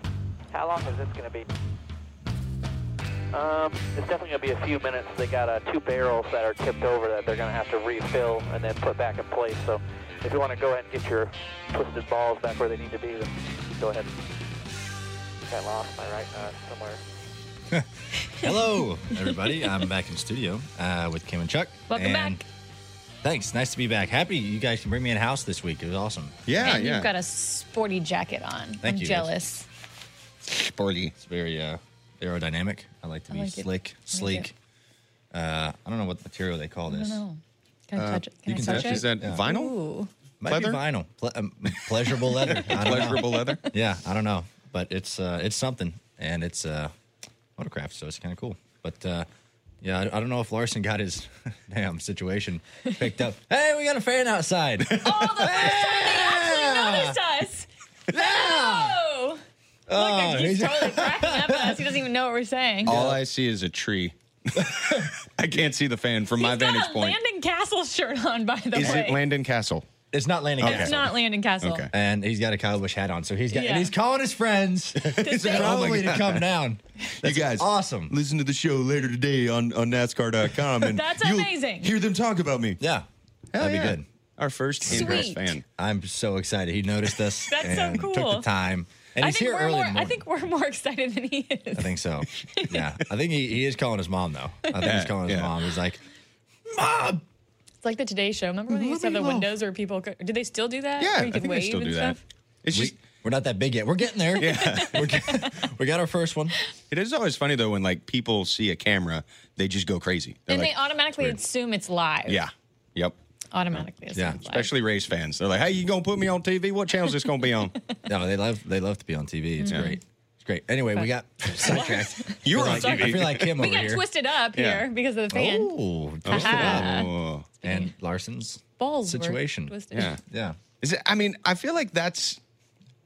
How long is this gonna be? Um, it's definitely gonna be a few minutes. They got uh, two barrels that are tipped over that they're gonna have to refill and then put back in place. So if you want to go ahead and get your twisted balls back where they need to be, then go ahead. I lost my right nut somewhere. Hello, everybody. I'm back in studio uh, with Kim and Chuck. Welcome And back. Thanks. Nice to be back. Happy you guys can bring me in house this week. It was awesome. Yeah, and yeah. you've got a sporty jacket on. I'm Thank you. jealous. sporty. It's very uh, aerodynamic. I like to be like it. slick, I like sleek. uh, I don't know what material they call this. I don't know. Can Uh, I Uh, touch it? Can you I can touch, touch it. it? Is that vinyl? Ooh. Might Pleather? be vinyl, Ple- um, pleasurable leather. I don't know. Pleasurable leather? Yeah, I don't know, but it's uh, it's something, and it's uh, autographed, so it's kind of cool. But uh, yeah, I, I don't know if Larson got his damn situation picked up. hey, we got a fan outside. Oh, the first time they actually noticed us. Oh. Look, he's totally cracking up at us. He doesn't even know what we're saying. All I see is a tree. I can't see the fan from my He's got vantage a point. Landon Castle shirt on, by the Is way. it Landon Castle? it's not landing. It's Castle. not Landon Castle. Okay. And he's got a Kyle Bush hat on, so he's got Yeah. Oh and he's calling his friends This is- probably to God. come down. That's you guys, awesome. Listen to the show later today on, on NASCAR.com, and That's you'll amazing. Hear them talk about me. Yeah, that'd be good. Our first in-house Sweet. fan. I'm so excited. He noticed us. That's so and Took the cool. time, and I he's think here we're early. in more. the I morning. think we're more excited than he is. I think so. Yeah. I think he, he is calling his mom, though. I think he's Yeah, calling his yeah. mom. He's like, It's like the Today Show. Remember when they used to have the windows where people could? Did they still do that? Yeah, where I you could think wave they still and do that. stuff. It's we, just we're not that big yet. We're getting there. Yeah. We're get- we got our first one. it is always funny though when like people see a camera, they just go crazy. They're And like, they automatically assume it's live. yeah, yep. automatically. Yeah, assume it's live. Especially Rays fans, they're like, "Hey, you gonna put me on TV? What channel is this gonna be on?" No, they love they love to be on TV. It's great. It's great. Anyway, we got sidetracked. You're on like, TV. I feel like Kim we over got here. twisted up Yeah. here because of the fan. Oh, twisted up. Oh. And Larson's Balls were situation. twisted. Yeah. Yeah. Is it, I mean, I feel like that's